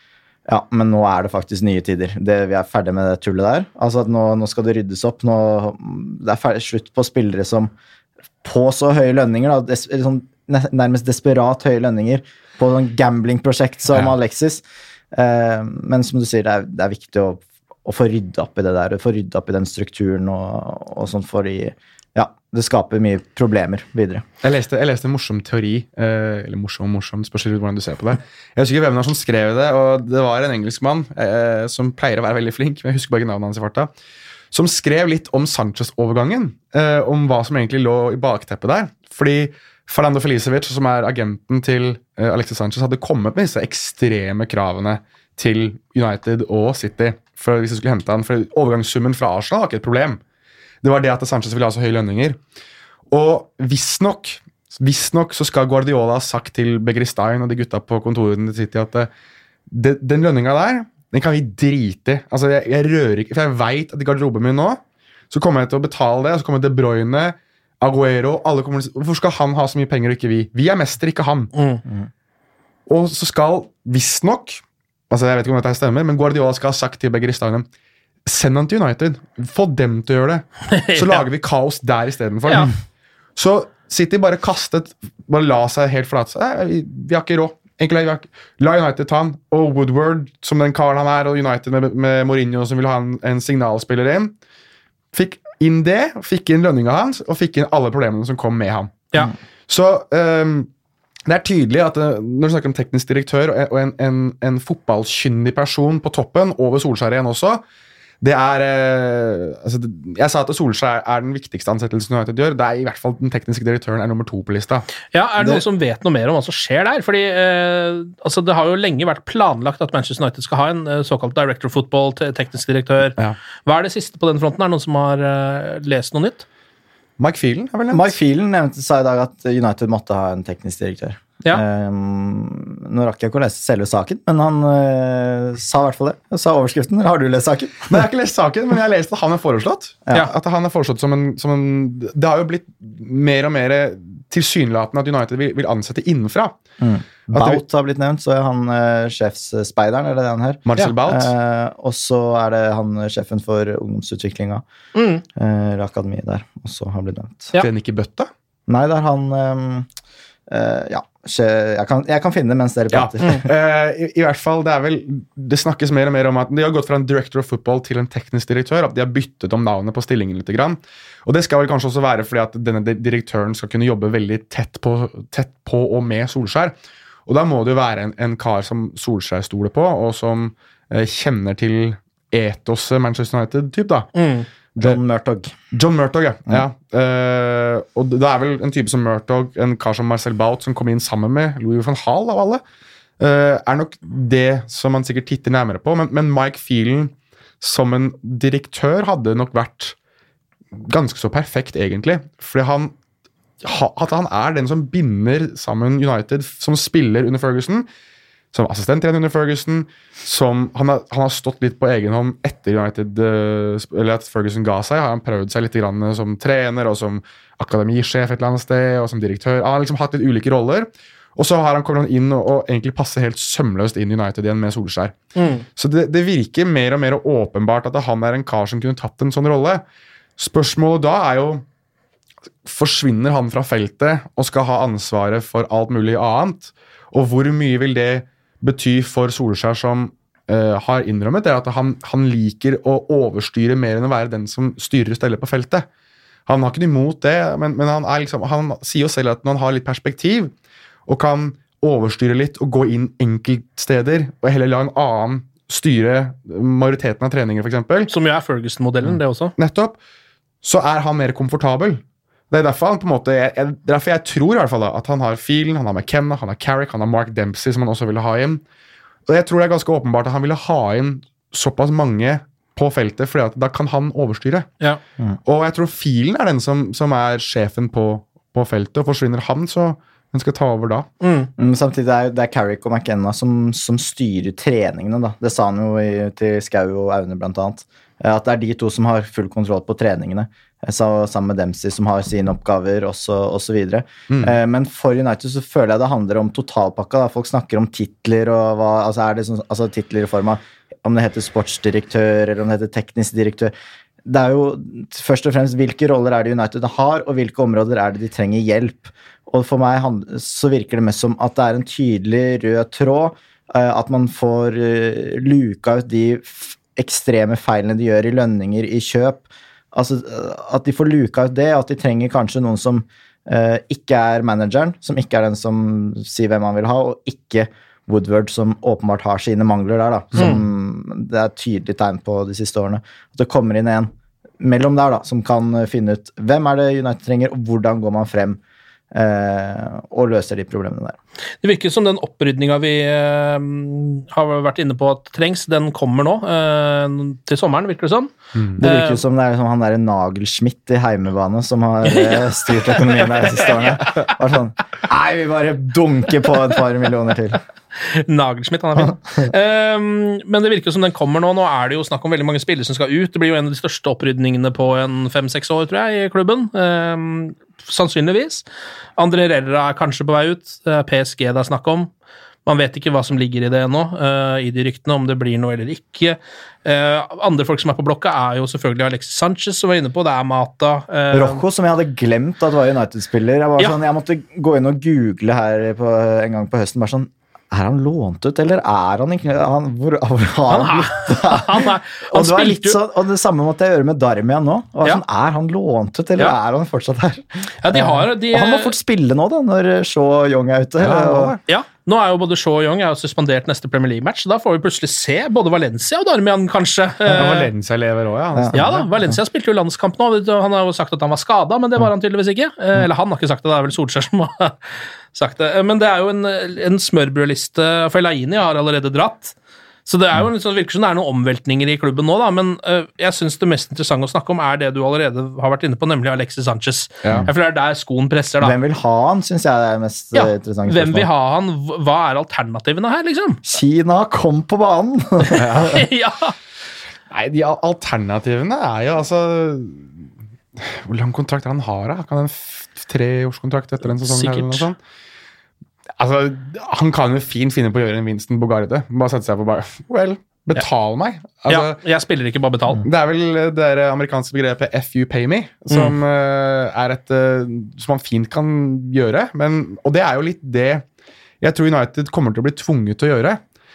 ja, men nå er det faktisk nye tider. Det, vi er ferdig med det tullet der. Altså at nå, nå skal det ryddes opp. Nå, det er ferdig, slutt på spillere som på så høye lønninger, da, des, sånn, nærmest desperat høye lønninger, på sånn gamblingprosjekt som Ja. Alexis. Eh, men som du sier, det er, det er viktig å, å få rydda opp i det der, få rydda opp i den strukturen og, og for fordi ja, det skaper mye problemer videre. Jeg leste, jeg leste en morsom teori. Eh, eller morsom morsom, spørs hvordan du ser på det. Jeg husker ikke hvem som skrev det, og det var en engelskmann eh, som pleier å være veldig flink, men jeg husker bare ikke navnet hans i farta, som skrev litt om Sanchez-overgangen. Eh, om hva som egentlig lå i bakteppet der. Fordi Fernando Felicevic, som er agenten til eh, Alexis Sanchez, hadde kommet med disse ekstreme kravene til United og City for hvis jeg skulle hente han. For overgangssummen fra Arsenal var ikke et problem. Det var det at Sanchez ville ha så høye lønninger. Og visstnok Visstnok så skal Guardiola ha sagt til Begristein og de gutta på kontorene til City at eh, det, den lønninga der, den kan vi drite i. Altså, jeg, jeg rører ikke For jeg veit at i garderoben min nå så kommer jeg til å betale det, og så kommer De Bruyne, Aguero alle kommer, til å si, Hvorfor skal han ha så mye penger og ikke vi? Vi er mester, ikke han. Og så skal visstnok altså Jeg vet ikke om dette stemmer, men Guardiola skal ha sagt til Begristein Send han til United. Få dem til å gjøre det. Så lager vi kaos der istedenfor. Ja. Så City bare kastet Bare la seg helt flate. Vi, vi har ikke råd. Egentlig, vi har ikke, la United ta han. Og Woodward, som den karen han er, og United med, med Mourinho, som vil ha en, en signalspiller inn. Fikk inn det, fikk inn lønninga hans, og fikk inn alle problemene som kom med ham. Ja. Så ehm, det er tydelig at eh, når du snakker om teknisk direktør og en, en, en fotballkyndig person på toppen, over Solskjær igjen også det er eh, altså, Jeg sa at Solskjær er den viktigste ansettelsen United gjør. Det er i hvert fall Den tekniske direktøren er nummer to på lista. Ja, Er det, noen som vet noe mer om hva som skjer der? Fordi eh, altså Det har jo lenge vært planlagt at Manchester United skal ha en eh, såkalt director of football, teknisk direktør. Ja. Hva er det siste på den fronten? Er det noen som har eh, lest noe nytt? Mike Phelan har vel nevnt? Mike Phelan nevnte sa i dag at United måtte ha en teknisk direktør. Ja. Um, nå rakk jeg ikke å lese selve saken, men han uh, sa i hvert fall det. Han sa overskriften. Har du lest saken? Nei, Jeg har ikke lest saken, men jeg har lest at han er foreslått. Ja. At han er foreslått som en, som en Det har jo blitt mer og mer tilsynelatende at United vil, vil ansette innenfra. Mm. Bout har blitt nevnt, så er han eh, sjefsspeideren, er det han her? Marcel Bout. Eh, og så er det han eh, sjefen for ungdomsutviklinga, Mm. eh, eller akademiet der, også har blitt nevnt. Ja. Ikke bøtta? Nei, det er han ehm, eh, Ja, jeg kan, jeg kan finne det mens dere Ja. prater. Eh, i, I hvert fall, Det er vel, det snakkes mer og mer om at de har gått fra en director of football til en teknisk direktør. At de har byttet om navnet på stillingen litt. Grann. Og Det skal vel kanskje også være fordi at denne direktøren skal kunne jobbe veldig tett på, tett på og med Solskjær. Og Da må det jo være en, en kar som Solskjær stoler på, og som uh, kjenner til etoset Manchester United-typ. da. Mm. John Murtog. John Murtog, ja. ja. Uh, og det er vel en type som Murtog, en kar som Marcel Baut, som kom inn sammen med Louis van Hall, av alle, uh, er nok det som man sikkert titter nærmere på. Men, men Mike Phelan som en direktør hadde nok vært ganske så perfekt, egentlig. Fordi han at han er den som binder sammen United som spiller under Ferguson. Som assistenttrener under Ferguson. Som han har, han har stått litt på egen hånd etter United eh, Eller at Ferguson ga seg. Har han prøvd seg litt grann som trener og som akademisjef et eller annet sted. Og som direktør. Han har liksom hatt litt ulike roller. Og så har han kommet inn og, og egentlig passer helt sømløst inn i United igjen med Solskjær. Så det, det virker mer og mer åpenbart at han er en kar som kunne tatt en sånn rolle. Spørsmålet da er jo Forsvinner han fra feltet og skal ha ansvaret for alt mulig annet? Og hvor mye vil det bety for Solskjær, som uh, har innrømmet det, at han, han liker å overstyre mer enn å være den som styrer og steller på feltet? Han har ikke noe imot det, men, men han, er liksom, han sier jo selv at når han har litt perspektiv og kan overstyre litt og gå inn enkeltsteder og heller la en annen styre majoriteten av treninger, f.eks., Som jo er Ferguson-modellen, det også. nettopp, så er han mer komfortabel. Det er derfor han på en måte, jeg, derfor jeg tror i hvert fall da, at han har Fielen, han har McKenna, han har Carrick, han har Mark Dempsey, som han også ville ha inn. Og jeg tror det er ganske åpenbart at han ville ha inn såpass mange på feltet, fordi da kan han overstyre. Ja. Og jeg tror Fielen er den som, som er sjefen på, på feltet, og forsvinner han, så hun skal ta over da? Men samtidig er det er Carrick og McKenna som, som styrer treningene. da. Det sa han jo i, til Skau og Aune, blant annet. Eh, At det er de to som har full kontroll på treningene. Jeg sammen med Dempsey, som har sine oppgaver, osv. Mm. Men for United så føler jeg det handler om totalpakka. Da. Folk snakker om titler og hva altså er det sånn, altså titler i form av om det heter sportsdirektør eller om det heter teknisk direktør. Det er jo først og fremst hvilke roller er det United har, og hvilke områder er det de trenger hjelp. Og for meg så virker det mest som at det er en tydelig rød tråd. eh, At man får eh, luka ut de ekstreme feilene de gjør i lønninger, i kjøp. Altså eh, At de får luka ut det, at de trenger kanskje noen som uh, ikke er manageren, som ikke er den som sier hvem han vil ha, og ikke Woodward, som åpenbart har sine mangler der, da. Som det er tydelig tegn på de siste årene. At det kommer inn en mellom der, da, som kan eh, finne ut hvem er det United trenger, og hvordan går man frem og løser de problemene der. Det virker som den opprydninga vi eh, har vært inne på at trengs, den kommer nå. eh, til sommeren, virker det som. Det virker som det er som han derre Nagelschmidt i heimebane som har eh, styrt økonomien der de siste årene. Bare sånn Nei, vi bare dunker på et par millioner til. Nagelsmitt, han er fin. um, men det virker som den kommer nå. Nå er det jo snakk om veldig mange spillere som skal ut. Det blir jo en av de største opprydningene på en fem-seks år, tror jeg, i klubben. Ehm, sannsynligvis. André Rerra er kanskje på vei ut. Det er PSG det er snakk om. Man vet ikke hva som ligger i det ennå, uh, i de ryktene, om det blir noe eller ikke. Uh, andre folk som er på blokka, er jo selvfølgelig Alexis Sanchez, som var inne på. Det er Mata. Uh, Rocco, som jeg hadde glemt at var United-spiller. Jeg, Ja. sånn, jeg måtte gå inn og google her på, en gang på høsten. bare sånn, Er han lånt ut, eller er han ikke han, hvor, har han, han han, er, Og det, var litt sånn, og det samme måtte jeg gjøre med Darmian nå. Ja. sånn, er han lånt ut, eller Ja. er han fortsatt her? ja, de har, de, og han må fort spille nå, da, når Shaw Young er ute. Ja, og, Ja, nå er jo både Shaw og Young er jo suspendert neste Premier League-match. Da får vi plutselig se både Valencia og Darmian, kanskje. Ja, Eh, Valencia lever òg, ja. Ja. Da, Valencia spilte jo landskamp nå. Han har jo sagt at han var skada, men det var han tydeligvis ikke. Eh, Eller han har ikke sagt det, det er vel Solskjær som har sagt det. Eh, Men det er jo en, en smørbrødliste, for Elaini har allerede dratt. Så det er jo litt sånn, virker som det er noen omveltninger i klubben nå, da, men uh, jeg syns det mest interessante å snakke om er det du allerede har vært inne på, nemlig Alexis Sanchez. Ja. Jeg føler det er der skoen presser, da. Hvem vil ha han, syns jeg er det mest Ja, eh, interessante Hvem vil ha han? Hva- er alternativene her, liksom? Kina, kom på banen! ja. Nei, de alternativene er jo altså Hvor lang kontrakt er han har, da? Kan han f- treårskontrakt etter en sesong? Eller noe Sikkert. sånt? Altså, Han kan jo fint finne på å gjøre en Winston Bogarde. Bare sette seg på bare Well, betal meg. ja. Altså, Jeg spiller ikke bare betal. Det er vel det er amerikanske begrepet F you pay me', som mm. er et eh, som man fint kan gjøre. Men, og det er jo litt det jeg tror United kommer til å bli tvunget til å gjøre.